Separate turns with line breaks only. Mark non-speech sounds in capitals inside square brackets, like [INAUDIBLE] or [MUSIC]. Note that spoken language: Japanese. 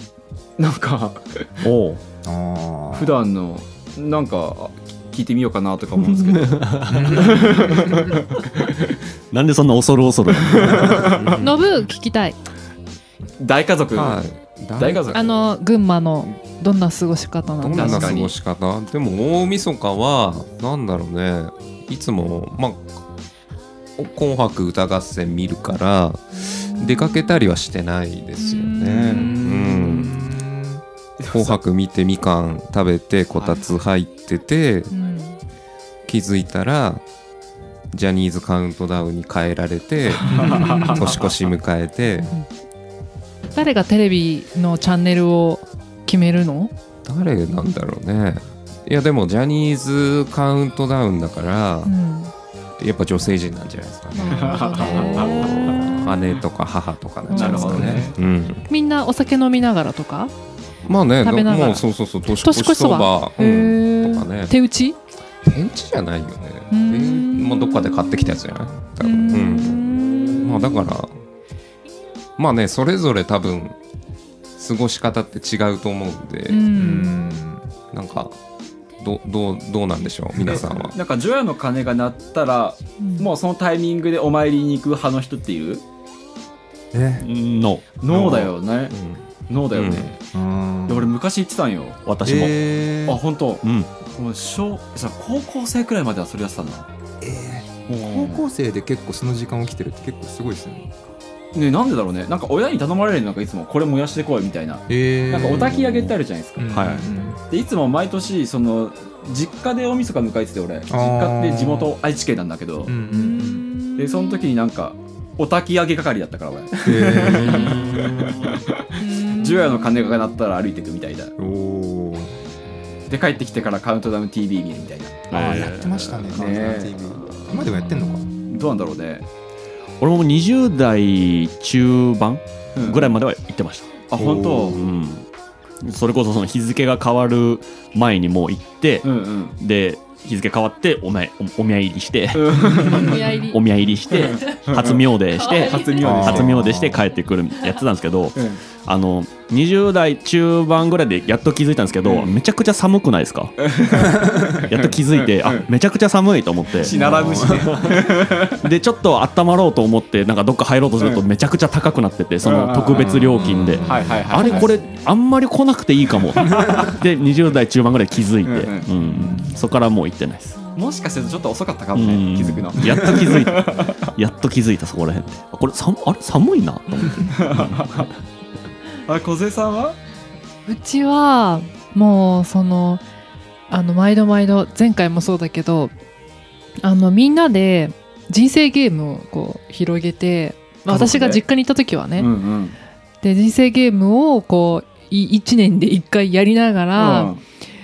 なんか
おう
とああ
普段のなんか聞いてみようかなとか思うんですけど
なんでそんな恐る恐る [LAUGHS]
ノブ聞きたい
大家族、
はい
大家族
あの群馬のどんな過ごし方な
ど
ん
ん
だ
な
確
過
かに
ごし方でも大晦日はなんだろうねいつもまあ「紅白歌合戦」見るから出かけたりはしてないですよね。
う
うん紅白見てみかん食べてこたつ入ってて
うん
気づいたらジャニーズカウントダウンに変えら
[LAUGHS]
れて年越し迎えて
誰がテレビのチャンネルを決めるの
誰なんだろうねいやでもジャニーズカウントダウンだから
うん
やっぱ女性陣なんじゃないですかね [LAUGHS] 姉 [LAUGHS] とか母とかなんじゃないですか
なる
ね。うん、
みんなお酒飲みながらとか、
まあね、
食べながら
もうそうそうそう、年越しそば、
へ
うん、とか
ー
ね。
手打ち
手打ちじゃないよね。
う
手
ん
もうどっかで買ってきたやつじゃない。多分、うん、まあだから、まあね、それぞれ多分過ごし方って違うと思うんで、
うん
なんかどどうどうなんでしょう、皆さ
[LAUGHS]
んは。
なんか除夜の鐘が鳴ったらもうそのタイミングでお参りに行く派の人っている
え
の
ノーだよね
うん
ノーだよね、
うん
いや俺昔言ってたんよ
私も
あ
え
本当
うん
もう小さ高校生くらいまではそれやってたんだ
ー高校生で結構その時間起きてるって結構すごいですね
ねなんでだろうねなんか親に頼まれるのなんかいつもこれ燃やしてこいみたいな
え
なんかお焚き上げってあるじゃないですか、
はい
でいつも毎年その実家で大晦日迎えてて俺実家って地元愛知県なんだけど、
うん
でその時になんかお焚き上げ係だったから俺除夜の鐘が鳴ったら歩いてくみたいな
おおー
で帰ってきてからカウントダウン TV 見るみたいな
あーやってましたねカウントダウン TV 今でもやってんのか
どうなんだろうね、
俺も20代中盤
うん
ぐらいまでは行ってました、
あ本当
うん、それこそその日付が変わる前にもう行って、
うんうん
で日付変わってお前おお宮入
[LAUGHS]
りして、お宮入りして初詣でして
[LAUGHS] 初見
あー
初詣でして帰ってくるやってたんですけどあの20代中盤ぐらいでやっと気づいたんですけど、
うん
めちゃくちゃ寒くないで
[LAUGHS]
すかやっと気づいて、
うん
あめちゃくちゃ寒いと思って
しならぬしね
でちょっと温まろうと思ってなんかどっか入ろうとすると
う
めちゃくちゃ高くなっててそ
うん
の特別料金で、
[LAUGHS] はいはいはい
あれこれあんまり来なくていい
[LAUGHS]
かもで20代中盤ぐらい気づいて、
う
うんそこからもう行ってないです、
もしかしてちょっと遅かったか
う
もね
ん
気づくの
やっと気づいた
[LAUGHS]
やっと気づいたそこら辺であこれ寒あれ寒いなと思って
あ小瀬さんは
うちはもうそのあの毎度毎度前回もそうだけどあのみんなで人生ゲームをこう広げて、まあ、
家族で
私が実家にいた時はね、
うんうん
で人生ゲームをこう1年で1回やりながら、
うん